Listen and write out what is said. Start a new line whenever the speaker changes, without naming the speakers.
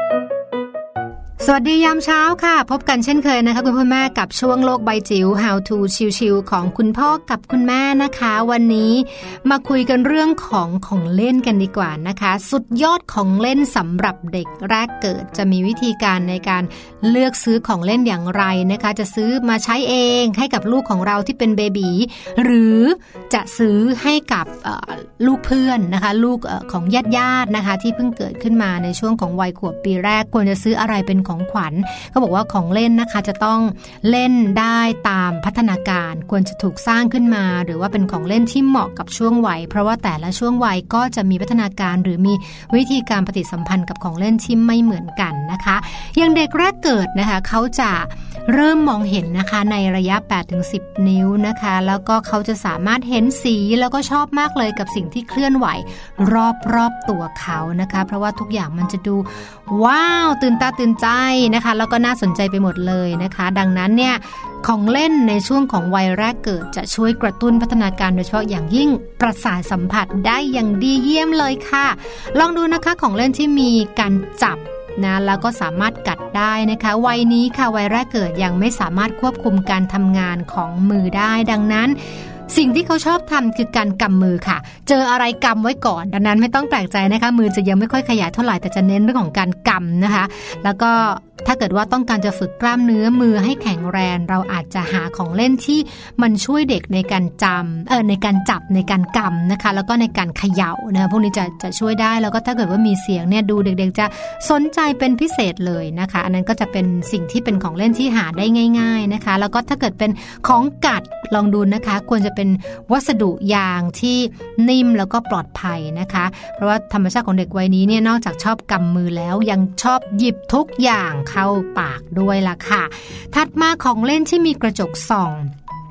สวัสดียามเช้าค่ะ พบกันเช่นเคยนะคะคุณพ่อแม่กับช่วงโลกใบจิ๋ว How to ชิวๆของคุณพ่อกับคุณแม่นะคะ วันนี้มาคุยกันเรื่องของของเล่นกันดีกว่านะคะ สุดยอดของเล่นสำหรับเด็กแรกเกิด จะมีวิธีการในการเลือกซื้อของเล่นอย่างไรนะคะ จะซื้อมาใช้เองให้กับลูกของเราที่เป็นเบบีหรือจะซื้อให้กับเอ่อลูกเพื่อนนะคะ ลูกเอ่อของญาติญาติๆนะคะ ที่เพิ่งเกิดขึ้นมาในช่วงของวัยขวบปีแรกควรจะซื้ออะไรเป็นของขวัญ เขาบอกว่าของเล่นนะคะจะต้องเล่นได้ตามพัฒนาการควรจะถูกสร้างขึ้นมา หรือว่าเป็นของเล่นที่เหมาะกับช่วงวัย เพราะว่าแต่ละช่วงวัยก็จะมีพัฒนาการหรือมีวิธีการปฏิสัมพันธ์กับของเล่นที่ไม่เหมือนกันนะคะอย่างเด็กแรกเกิดนะคะเขาจะเริ่มมองเห็นนะคะในระยะ 8-10 นิ้วนะคะ แล้วก็เขาจะสามารถเห็นสีแล้วก็ชอบมากเลยกับสิ่งที่เคลื่อนไหว รอบรอบๆตัวเขานะคะ เพราะว่าทุกอย่างมันจะดู ว้าว ตื่นตาตื่นใจนะคะ แล้วก็น่าสนใจไปหมดเลยนะคะ ดังนั้นเนี่ย ของเล่นในช่วงของวัยแรกเกิดจะช่วยกระตุ้นพัฒนาการโดยเฉพาะอย่างยิ่งประสาทสัมผัสได้อย่างดีเยี่ยมเลยค่ะ ลองดูนะคะของเล่นที่มีการจับนะแล้วก็สามารถกัดได้นะคะ วัยนี้ค่ะวัยแรกเกิดยังไม่สามารถควบคุมการทำงานของมือได้ ดังนั้น สิ่งที่เขาชอบทำคือการกำมือค่ะ เจออะไรกำไว้ก่อน ดังนั้นไม่ต้องแปลกใจนะคะ มือจะยังไม่ค่อยขยายเท่าไหร่แต่จะเน้นเรื่องของการกำนะคะ แล้วก็ถ้าเกิดว่าต้องการจะฝึกกล้ามเนื้อมือให้แข็งแรง เราอาจจะหาของเล่นที่มันช่วยเด็กในการจำเออในการจับในการกำนะคะ แล้วก็ในการเขย่านะคะพวกนี้จะจะช่วยได้แล้วก็ถ้าเกิดว่ามีเสียงเนี่ยดูเด็กๆจะสนใจเป็นพิเศษเลยนะคะ อันนั้นก็จะเป็นสิ่งที่เป็นของเล่นที่หาได้ง่าย ๆนะคะ แล้วก็ถ้าเกิดเป็นของกัดลองดูนะคะ ควรจะเป็นวัสดุยางที่นิ่มแล้วก็ปลอดภัยนะคะ เพราะว่าธรรมชาติของเด็กวัยนี้เนี่ยนอกจากชอบกำมือแล้วยังชอบหยิบทุกอย่างเข้าปากด้วยล่ะค่ะ ถัดมาของเล่นที่มีกระจกส่อง